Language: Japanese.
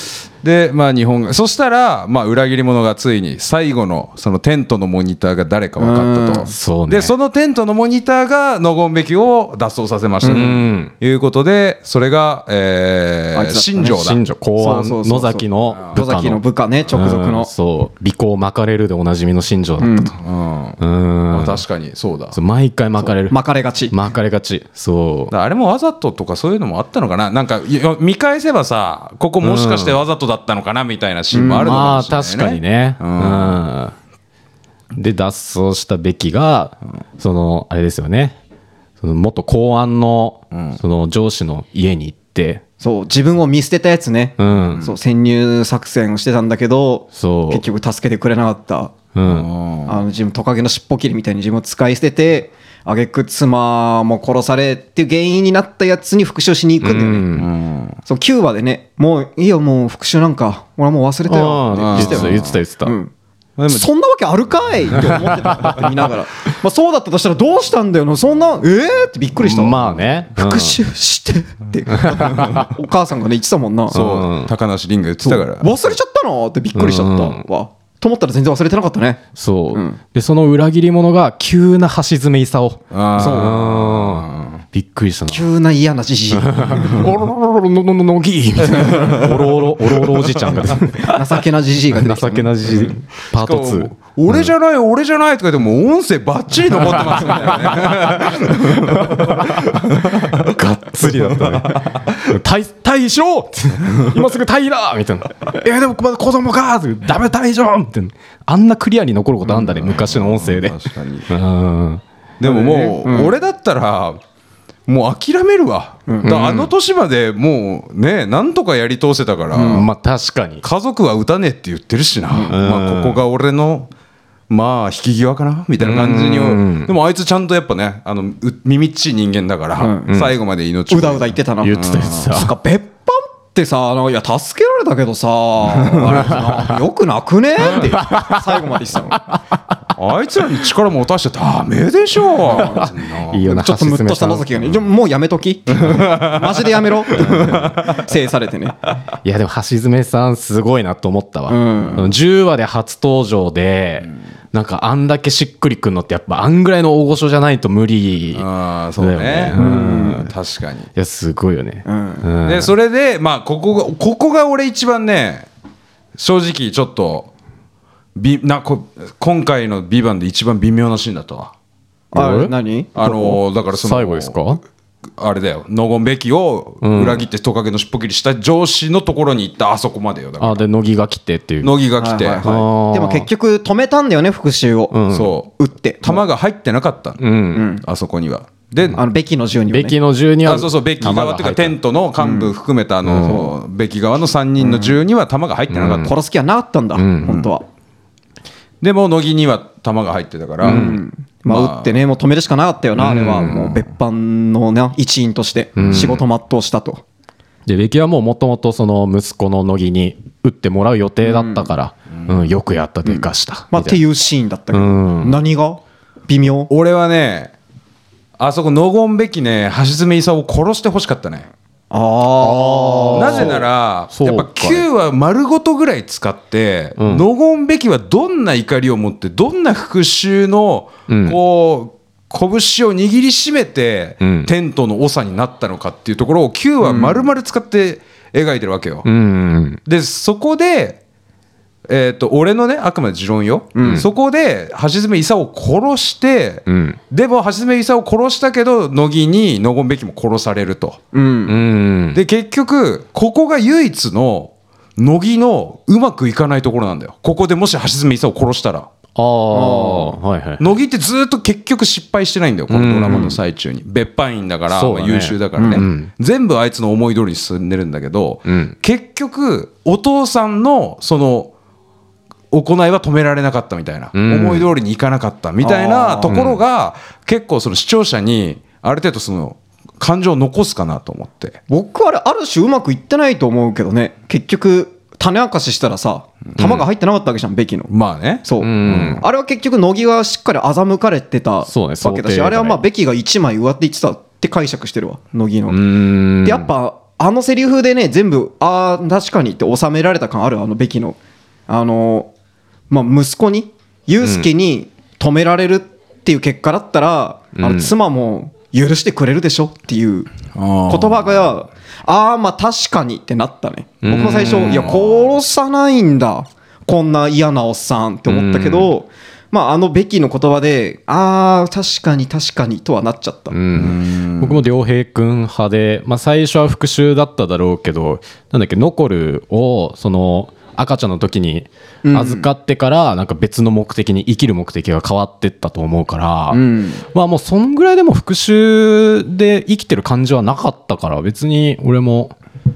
で、まあ、日本がそしたら、まあ、裏切り者がついに最後のそのテントのモニターが誰か分かったと。そうね。でそのテントのモニターがノゴンべきを脱走させましたとうんいうことでそれが、えあいー、つだったね新庄だ新庄公安そうそうそうそう野崎の野崎の部下ね直属うのんそう尾行巻かれるでおなじみの新庄だったと、うんうんまあ確かにそうだそう毎回巻かれる巻かれがち巻かれがちそだからあれもわざととかそういうのもあったのかななんかいや見返せばさここもしかしてわざとだったのかなみたいなシーンもあうるのかまもあしれない、ね確かにね、うんで脱走したべきが、そのあれですよねその元公安の,、その上司の家に行ってそう自分を見捨てたやつねうんそう潜入作戦をしてたんだけどそう結局助けてくれなかったうんうんあの自分トカゲの尻尾切りみたいに自分を使い捨てて挙句妻も殺されっていう原因になったやつに復讐しに行くんだよね、うんそう9話でねもういいよもう復讐なんか俺はもう忘れたよってあ言ーってたよ言ってた言ってた、うんまあでもそんなわけあるかいって思ってたんだって見ながらまあそうだったとしたらどうしたんだよなそんなえー、ってびっくりしたわまあねうん復讐してって、お母さんがね言ってたもんなそう、うん高梨凛が言ってそたうから忘れちゃったのってびっくりしちゃったわ、と思ったら全然忘れてなかったねそう、うんでその裏切り者が急な橋爪功あうんびっくりしたな急な嫌な じじいおろろろろののののぎみたいな。おろおろ、おろおろおじちゃんが。情けなじじい が出てきた情けなじじ、パートしか2も。俺じゃない、俺じゃないとか言ってもう音声ばっちり残ってますみたいなねがっつりだったね。 退、退避しろ今すぐ退避だみたいな。え、でもまだ子供かダメ退場みたいな。あんなクリアに残ることあんだね、昔の音声で。確かにうん。 でももう、俺だったらもう諦めるわ、だからあの年までもうねなんとかやり通せたから、まあ確かに。家族は打たねえって言ってるしな、まあ、ここが俺のまあ引き際かなみたいな感じにうんでもあいつちゃんとやっぱねあのう耳っちい人間だから、最後まで命をうだうだ言ってたな言ってた言ってたつか別班ってさあのいや助けられたけ どさあれさよくなくねって最後まで言ってた のあいつらに力持たしちゃダメでしょいいよな、ちょっとムッとした橋爪さ野ん崎がね、じゃあもうやめとき、 マジでやめろ、制されてね、いやでも橋爪さんすごいなと思ったわ、ん10話で初登場で、なんかあんだけしっくりくんのってやっぱあんぐらいの大御所じゃないと無理いああそうねだよねうん、確かにやすごいよね、うんでそれでまあここがここが俺一番ね正直ちょっとびなこ今回の「ビバンで一番微妙なシーンだったわあえれ、何あのーだからその最後ですかあれだよノゴンべきを裏切ってトカゲの尻尾切りした上司のところに行ったあそこまでよだからあで乃木が来てっていう乃木が来て、はいはいあーでも結局、止めたんだよね、復讐を、そう撃って、弾が入ってなかったの、うんあそこにはで、あのベキの銃にはベねキの12あ話そうそう、ベッキー側というか、テントの幹部含めた、あの、ベッキー側の3人の銃には弾が入ってなかった。殺す気はなかったんだ、本当は。でも、乃木には弾が入ってたから、まあ、撃ってね、もう止めるしかなかったよな、あれは、もう別班のな一員として、仕事全うしたと。でベキはもうもともとその息子の乃木に打ってもらう予定だったから、うんよくやったでかした、まあ、っみたていいうシーンだったけど、うん何が微妙俺はね、あそこ、ノゴンべきね、橋爪功を殺してほしかったね。あなぜなら、そうやっぱそうか9は丸ごとぐらい使って、ノゴンべきはどんな怒りを持って、どんな復讐の、うんこう、拳を握りしめて、うんテントの長になったのかっていうところを9は丸々使って描いてるわけよ。うんでそこで、えー、と俺のねあくまで持論よ、そこで橋爪功を殺して、うんでも橋爪功を殺したけど乃木にノゴンべきも殺されると、うん、うんで結局ここが唯一の乃木のうまくいかないところなんだよここでもし橋爪功を殺したらああ、はいはい。乃木ってずっと結局失敗してないんだよこのドラマの最中に、別班員だからそうだねまあ優秀だからね、うんうん全部あいつの思い通りに進んでるんだけど、うん結局お父さんのその行いは止められなかったみたいな、うん思い通りにいかなかったみたいあなーところが、結構その視聴者にある程度その感情を残すかなと思って。僕はあれある種うまくいってないと思うけどね結局種明かししたらさ球が入ってなかったわけじゃん、べきのまあねそう、んあれは結局乃木がしっかり欺かれてたわそうねけだ想定し外あれはまあべきが1枚上手って言ってたって解釈してるわ乃木の、うんでやっぱあのセリフでね全部ああ確かにって収められた感あるあのべきのあのまあ息子に祐介に止められるっていう結果だったら、あの妻も許してくれるでしょっていうあー言葉がああまあ確かにってなったね僕も最初いや殺さないんだこんな嫌なおっさんって思ったけどまああのベキの言葉でああ確かに確かにとはなっちゃったうん、僕も良平君派で、まあ、最初は復讐だっただろうけどなんだっけ残るをその赤ちゃんの時に預かってからなんか別の目的に生きる目的が変わってったと思うから、うんまあもうそんぐらいでも復讐で生きてる感じはなかったから別に俺も